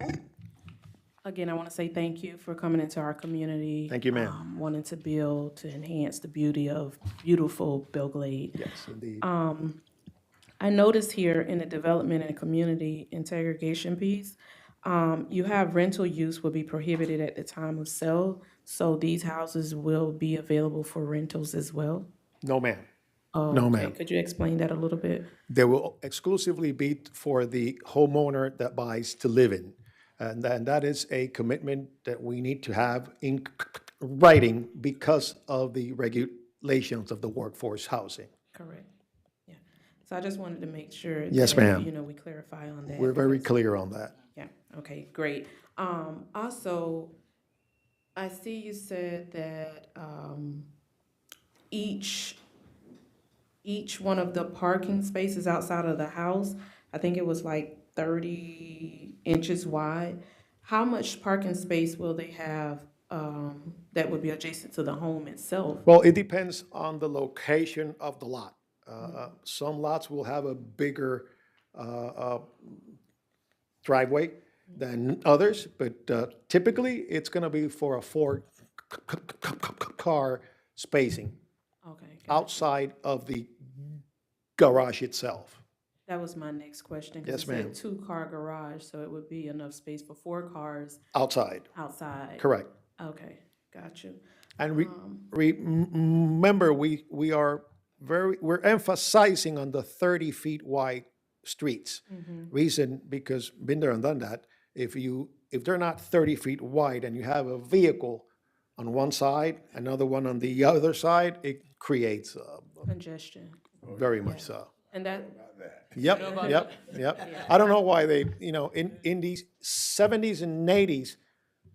Again, I want to say thank you for coming into our community. Thank you, ma'am. um, Wanting to build, to enhance the beauty of beautiful Belglade. Yes, indeed. I noticed here in the development and community integration piece, um, you have rental use will be prohibited at the time of sale. So these houses will be available for rentals as well. No, ma'am. No, ma'am. Could you explain that a little bit? They will exclusively be t- for the homeowner that buys to live in. And then that is a commitment that we need to have in c- c- writing because of the regulations of the workforce housing. Correct. Yeah. So I just wanted to make sure. Yes, that, ma'am. You know, we clarify on that. We're very clear on that. Yeah, okay, great. Um, also, I see you said that, um, each, each one of the parking spaces outside of the house, I think it was like thirty inches wide. How much parking space will they have, um, that would be adjacent to the home itself? Well, it depends on the location of the lot. Uh, Some lots will have a bigger uh, uh, driveway than others, but uh, typically, it's going to be for a four-car spacing Okay, good. outside of the garage itself. that was my next question. 'cause Yes, it said ma'am. Two-car garage, so it would be enough space for four cars Outside, outside. correct. Okay, got you. And re- re- m- m- remember, we, we are very, we're emphasizing on the 30 feet wide streets. Reason, because been there and done that, if you, if they're not 30 feet wide and you have a vehicle on one side, another one on the other side, it creates, uh, Congestion. very much so. And that, Yep, yep, yep. I don't know why they, you know, in, in these seventies and eighties,